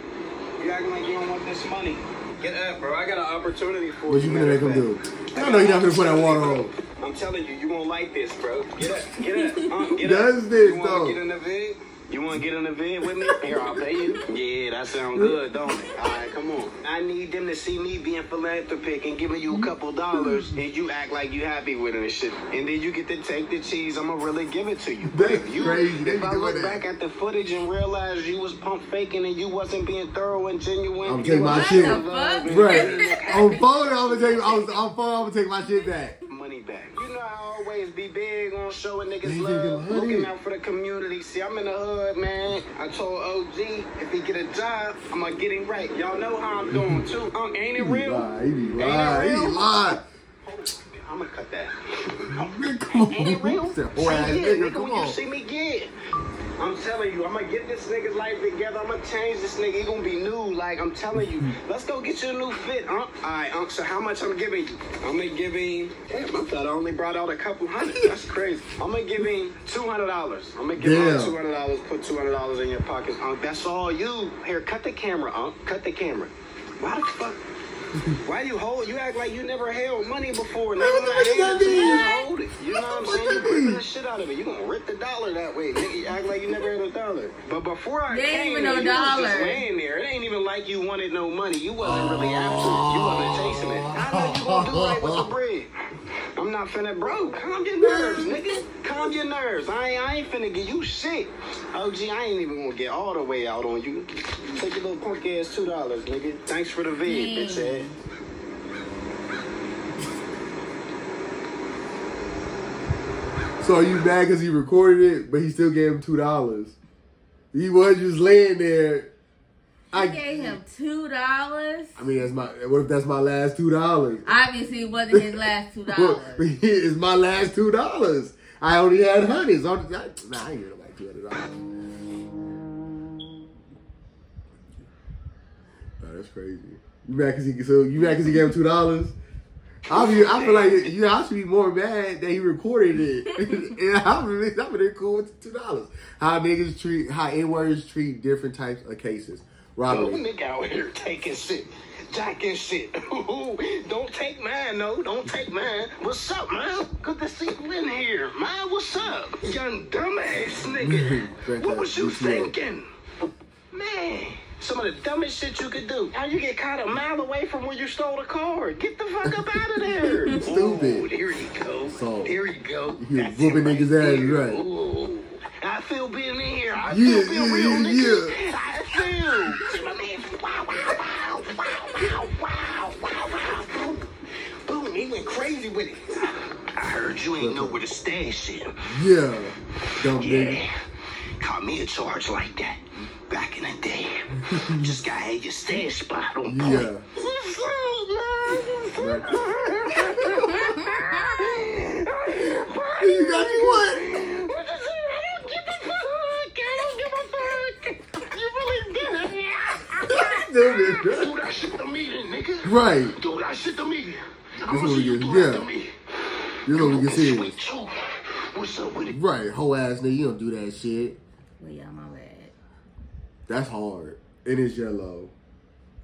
You acting like you don't want this money. Get up, bro. I got an opportunity for you. What you gonna make them do? I know you're not gonna put that water on. I'm telling you, you won't like this, bro. Get up, get up, uh, get Does up. this, you wanna though? get in the vid? You wanna get in the vid with me? Here, I'll pay you. Yeah, that sound good, don't it? All right, come on. I need them to see me being philanthropic and giving you a couple dollars, mm-hmm. and you act like you happy with it and shit. And then you get to take the cheese. I'ma really give it to you. That's If you, crazy. If be I look that. back at the footage and realize you was pump faking and you wasn't being thorough and genuine, I'm taking my shit. Right. on phone, I'm gonna take. I was on phone. I'm gonna take my shit back. You know I always be big on showing niggas Nigga, love, looking out for the community. See, I'm in the hood, man. I told OG if he get a job, I'ma get him right. Y'all know how I'm doing too. Um, ain't it real? lying. He be Ain't it lying. He lying. I'm gonna cut that. Come on. Ain't it real? That Say whore ass nigga, come on. you see me get. I'm telling you, I'm gonna get this nigga's life together. I'm gonna change this nigga. He gonna be new. Like I'm telling you, let's go get you a new fit, huh? All right, Unc. So how much I'm giving you? I'm gonna give him. Damn, I thought I only brought out a couple hundred. That's crazy. I'm gonna give him two hundred dollars. I'm gonna give him two hundred dollars. Put two hundred dollars in your pockets, Unc. That's all you. Here, cut the camera, Unc. Cut the camera. Why the fuck? Why you hold? You act like you never held money before. Never What the fuck hand that it to you, mean? you hold it. You know what I'm saying? You ripping the shit out of it. You gonna rip the dollar that way, nigga. You act like you never had a dollar. But before I There came, even no you was just laying there. It ain't even like you wanted no money. You wasn't really after it. You wasn't chasing it. I know you gonna do right with the bread. I'm not finna, bro. Calm your nerves, nigga. Calm your nerves. I ain't, I ain't finna give you shit. OG, I ain't even gonna get all the way out on you. Take your little punk ass two dollars, nigga. Thanks for the vid, bitch ass. So are you mad because he recorded it, but he still gave him two dollars? He was just laying there. I gave him two dollars. I mean, that's my. What if that's my last two dollars? Obviously, it wasn't his last two dollars. it's my last two dollars. I only had hundreds. I, I, nah, I ain't gonna like two hundred dollars. Nah, that's crazy. You mad because he so you mad because he gave him two dollars? I mean, I feel like you know, I should be more mad that he recorded it. and I'm really, I'm really cool with two dollars. How niggas treat, how N words treat different types of cases. Robbery. nigga out here taking shit, jacking shit. don't take mine, no. Don't take mine. What's up, man? Good to see you in here, man. What's up, young dumbass nigga? what was you thinking, man? Some of the dumbest shit you could do. How you get caught a mile away from where you stole the car? Get the fuck up out of there. Stupid. Ooh, there you go. So, there you go. you whooping right niggas' ass, right. Ooh. I feel being in here. I Yeah, feel being yeah, real, yeah, nigga. I went crazy with it. I heard you ain't know where to stash it. Yeah, dumb nigga. Yeah. Caught me a charge like that back in the day. Just gotta had your stash spot on point. Yeah. You got me what? I Do Stupid. that shit to me, then, nigga. Right. Do that shit to me. This want what we you get- yeah. to me. You we can see Sweet it. tooth. What's up with it? Right, whole ass nigga, you don't do that shit. Well, yeah, my bad. That's hard. And It is yellow.